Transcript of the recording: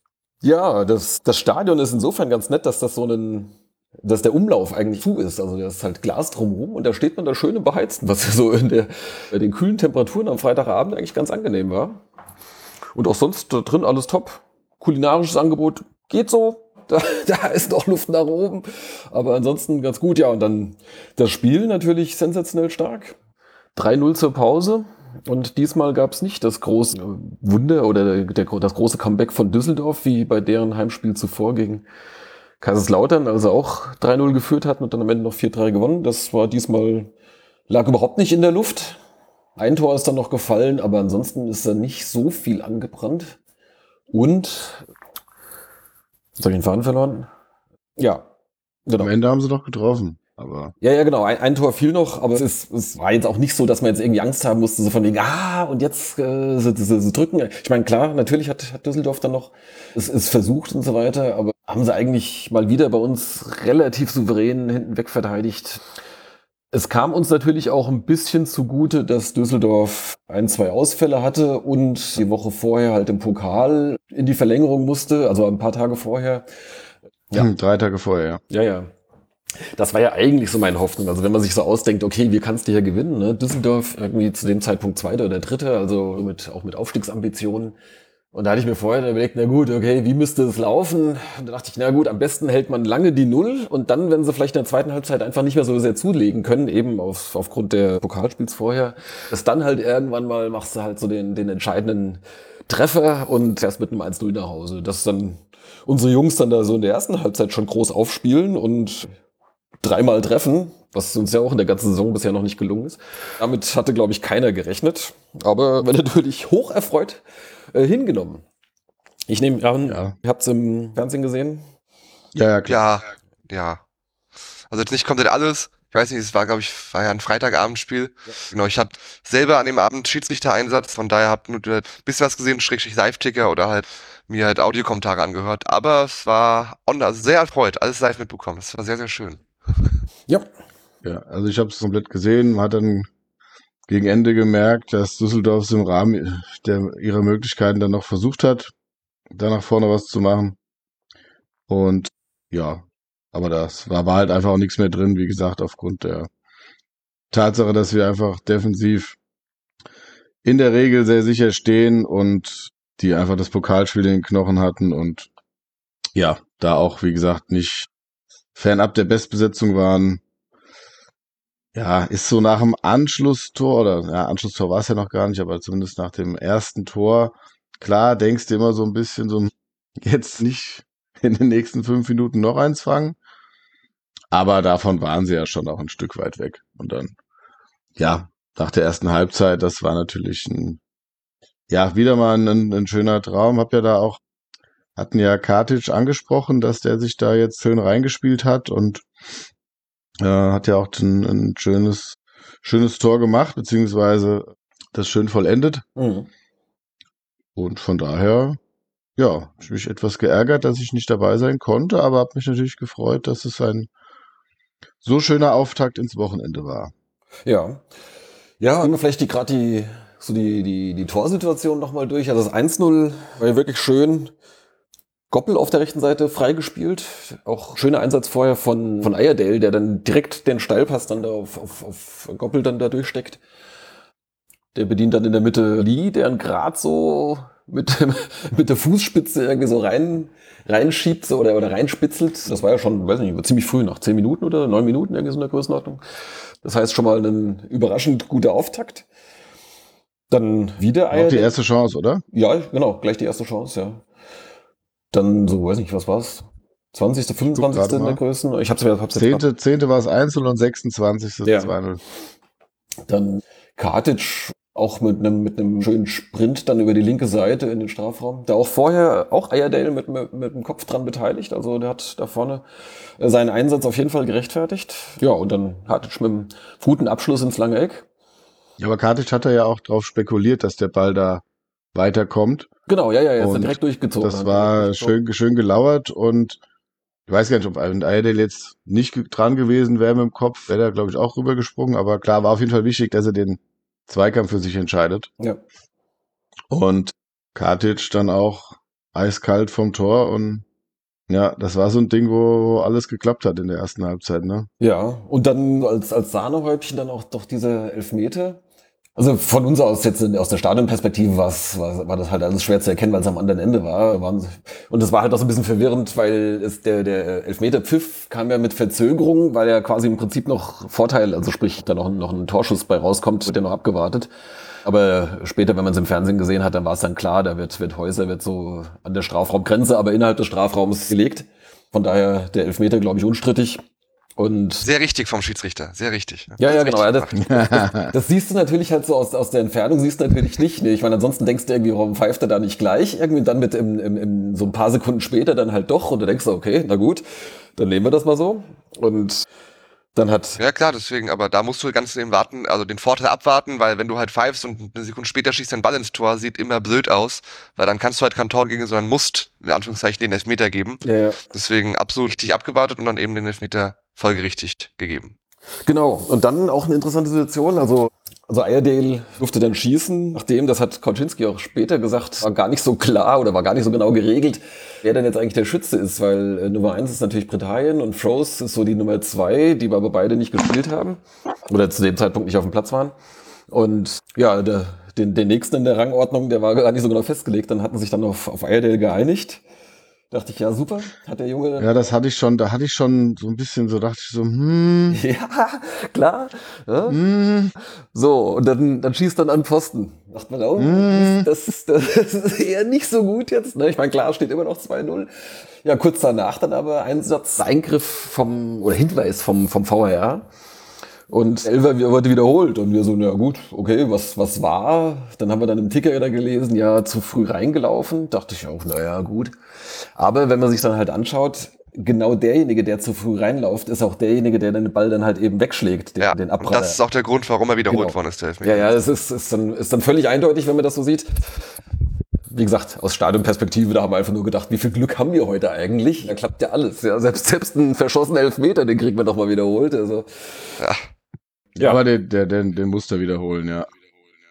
Ja, das, das Stadion ist insofern ganz nett, dass das so ein, dass der Umlauf eigentlich zu ist. Also da ist halt Glas drumherum und da steht man da schön im Beheizten, was ja so in der, bei den kühlen Temperaturen am Freitagabend eigentlich ganz angenehm war. Und auch sonst da drin alles top. Kulinarisches Angebot geht so. Da, da ist noch Luft nach oben. Aber ansonsten ganz gut. Ja, und dann das Spiel natürlich sensationell stark. 3-0 zur Pause. Und diesmal gab es nicht das große Wunder oder der, das große Comeback von Düsseldorf, wie bei deren Heimspiel zuvor gegen Kaiserslautern, als sie auch 3-0 geführt hatten und dann am Ende noch 4-3 gewonnen. Das war diesmal, lag überhaupt nicht in der Luft. Ein Tor ist dann noch gefallen, aber ansonsten ist da nicht so viel angebrannt. Und Jetzt habe ich den Faden verloren. Ja, genau. Am Ende haben sie doch getroffen. Aber Ja, ja, genau. Ein, ein Tor fiel noch, aber es, ist, es war jetzt auch nicht so, dass man jetzt irgendwie Angst haben musste, so von wegen, ah, und jetzt äh, sie, sie, sie drücken. Ich meine, klar, natürlich hat, hat Düsseldorf dann noch es ist versucht und so weiter, aber haben sie eigentlich mal wieder bei uns relativ souverän hinten weg verteidigt. Es kam uns natürlich auch ein bisschen zugute, dass Düsseldorf ein, zwei Ausfälle hatte und die Woche vorher halt im Pokal in die Verlängerung musste, also ein paar Tage vorher. Ja. hm, drei Tage vorher, ja. Ja, ja. Das war ja eigentlich so meine Hoffnung. Also wenn man sich so ausdenkt, okay, wie kannst du hier gewinnen? Ne? Düsseldorf irgendwie zu dem Zeitpunkt Zweiter oder Dritter, also mit, auch mit Aufstiegsambitionen. Und da hatte ich mir vorher überlegt, na gut, okay, wie müsste es laufen? Und da dachte ich, na gut, am besten hält man lange die Null und dann, wenn sie vielleicht in der zweiten Halbzeit einfach nicht mehr so sehr zulegen können, eben auf, aufgrund der Pokalspiels vorher, dass dann halt irgendwann mal machst du halt so den, den entscheidenden Treffer und fährst mit einem 1-0 nach Hause. Dass dann unsere Jungs dann da so in der ersten Halbzeit schon groß aufspielen und dreimal treffen, was uns ja auch in der ganzen Saison bisher noch nicht gelungen ist. Damit hatte, glaube ich, keiner gerechnet, aber war natürlich hoch erfreut äh, hingenommen. Ich nehme an, Ja. ihr habt es im Fernsehen gesehen. Ja, ja, klar. Ja, ja. Also jetzt nicht komplett alles. Ich weiß nicht, es war, glaube ich, war ja ein Freitagabendspiel. Genau, ich hatte selber an dem Abend Schiedsrichter-Einsatz, von daher habe nur ein bisschen was gesehen, Schrägstrich Live-Ticker oder halt mir halt Audiokommentare angehört. Aber es war on, also sehr erfreut, alles live mitbekommen. Es war sehr, sehr schön. Ja. Ja, also ich habe es komplett gesehen, man hat dann gegen Ende gemerkt, dass Düsseldorf es im Rahmen der, ihrer Möglichkeiten dann noch versucht hat, da nach vorne was zu machen. Und ja, aber das war, war halt einfach auch nichts mehr drin, wie gesagt, aufgrund der Tatsache, dass wir einfach defensiv in der Regel sehr sicher stehen und die einfach das Pokalspiel in den Knochen hatten und ja, da auch, wie gesagt, nicht fernab der Bestbesetzung waren. Ja, ist so nach dem Anschlusstor, oder ja, Anschlusstor war es ja noch gar nicht, aber zumindest nach dem ersten Tor, klar, denkst du immer so ein bisschen so, jetzt nicht in den nächsten fünf Minuten noch eins fangen. Aber davon waren sie ja schon auch ein Stück weit weg. Und dann, ja, nach der ersten Halbzeit, das war natürlich ein, ja, wieder mal ein, ein schöner Traum. Hab ja da auch, hatten ja Kartic angesprochen, dass der sich da jetzt schön reingespielt hat und äh, hat ja auch ein, ein schönes, schönes Tor gemacht, beziehungsweise das schön vollendet. Mhm. Und von daher, ja, hab ich mich etwas geärgert, dass ich nicht dabei sein konnte, aber habe mich natürlich gefreut, dass es ein so schöner Auftakt ins Wochenende war. Ja. Ja, und vielleicht die gerade die, so die, die, die Torsituation nochmal durch. Also das 1-0 war ja wirklich schön. Goppel auf der rechten Seite freigespielt. Auch schöner Einsatz vorher von, von Eyerdale, der dann direkt den Steilpass dann da auf, auf, auf Goppel dann da durchsteckt. Der bedient dann in der Mitte Lee, der ihn gerade so mit, mit der Fußspitze irgendwie so rein, reinschiebt so, oder, oder reinspitzelt. Das war ja schon, weiß nicht, ziemlich früh, nach zehn Minuten oder neun Minuten, irgendwie so in der Größenordnung. Das heißt schon mal ein überraschend guter Auftakt. Dann wieder Auch die erste Chance, oder? Ja, genau, gleich die erste Chance, ja. Dann so, weiß nicht, was war's? 20., 25. gerade in der. Größen. Ich hab's, hab's jetzt Zehnte, zehnte war es 1 und 26. Ja. 2-0. Dann Kartic auch mit einem mit einem schönen Sprint dann über die linke Seite in den Strafraum. Da auch vorher auch Eyerdale mit, mit, mit dem Kopf dran beteiligt. Also der hat da vorne äh, seinen Einsatz auf jeden Fall gerechtfertigt. Ja, und dann Kartic mit einem guten Abschluss ins lange Eck. Ja, aber Kartic hat er ja auch darauf spekuliert, dass der Ball da weiterkommt. Genau, ja, ja, jetzt Und direkt durchgezogen. Das Hat war schön, schön gelauert und ich weiß gar nicht, ob Ayadel jetzt nicht dran gewesen wäre mit dem Kopf, wäre er, glaube ich, auch rübergesprungen. Aber klar, war auf jeden Fall wichtig, dass er den Zweikampf für sich entscheidet. Ja. Und Kartic dann auch eiskalt vom Tor und ja, das war so ein Ding, wo alles geklappt hat in der ersten Halbzeit, ne? Ja, und dann als, als Sahnehäubchen dann auch doch diese Elfmeter. Also von uns aus jetzt aus der Stadionperspektive war, war, das halt alles schwer zu erkennen, weil es am anderen Ende war. Und das war halt auch so ein bisschen verwirrend, weil es der, der Elfmeter-Pfiff kam ja mit Verzögerung, weil ja quasi im Prinzip noch Vorteil, also sprich da noch, noch ein Torschuss bei rauskommt, wird ja noch abgewartet. Aber später, wenn man es im Fernsehen gesehen hat, dann war es dann klar, da wird, wird Häuser wird so an der Strafraumgrenze, aber innerhalb des Strafraums gelegt. Von daher der Elfmeter, glaube ich, unstrittig. Und Sehr richtig vom Schiedsrichter, sehr richtig. ne? ja, ja, genau. Ja, das, das siehst du natürlich halt so aus, aus der Entfernung, siehst du natürlich nicht. Ne? Ich meine, ansonsten denkst du irgendwie, warum pfeift er da nicht gleich? Irgendwie dann mit im, im, im, so ein paar Sekunden später dann halt doch und du denkst, okay, na gut, dann nehmen wir das mal so. Und dann hat Ja klar, deswegen, aber da musst du ganz eben warten, also den Vorteil abwarten, weil wenn du halt pfeifst und eine Sekunde später schießt dein Ball ins Tor, sieht immer blöd aus, weil dann kannst du halt kein Tor gegen, sondern musst, in Anführungszeichen, den Elfmeter geben. ja, ja. Deswegen absolut richtig abgewartet und dann eben den Elfmeter folgerichtig gegeben. Genau, und dann auch eine interessante Situation. Also, also Iredale durfte dann schießen, nachdem, das hat Koczynski auch später gesagt, war gar nicht so klar oder war gar nicht so genau geregelt, wer denn jetzt eigentlich der Schütze ist, weil äh, Nummer eins ist natürlich Britannien und Froze ist so die Nummer zwei, die aber beide nicht gespielt haben oder zu dem Zeitpunkt nicht auf dem Platz waren. Und ja, der, den, den nächsten in der Rangordnung, der war gar nicht so genau festgelegt, dann hatten sich dann auf, auf Iredale geeinigt. Dachte ich, ja super, hat der Junge Ja, das hatte ich schon, da hatte ich schon so ein bisschen so, dachte ich so, hm, Ja, klar. Ja. hm, So, und dann, dann schießt dann an Pfosten. Macht man auch, Mm. das, ist, das ist eher nicht so gut jetzt. Ne? Ich meine, klar, steht immer noch 2-0. Ja, kurz danach dann aber Einsatz, Eingriff vom, oder Hinweis vom, vom VHR. Und Elfer wurde wiederholt. Und wir so, na gut, okay, was, was war? Dann haben wir dann im Ticker da gelesen, ja, zu früh reingelaufen. Dachte ich auch, naja, gut. Aber wenn man sich dann halt anschaut, genau derjenige, der zu früh reinläuft, ist auch derjenige, der den Ball dann halt eben wegschlägt, den, Ja, den und Abpraller. das ist auch der Grund, warum er wiederholt Genau. worden ist, der Elfmeter. Ja, ja, es ist, ist, dann, ist dann völlig eindeutig, wenn man das so sieht. Wie gesagt, aus Stadionperspektive, da haben wir einfach nur gedacht, wie viel Glück haben wir heute eigentlich? Da klappt ja alles. Ja, selbst, selbst ein verschossener Elfmeter, den kriegen wir doch mal wiederholt. Also, Ja. Ja. aber den, der, den, den musst du wiederholen, ja.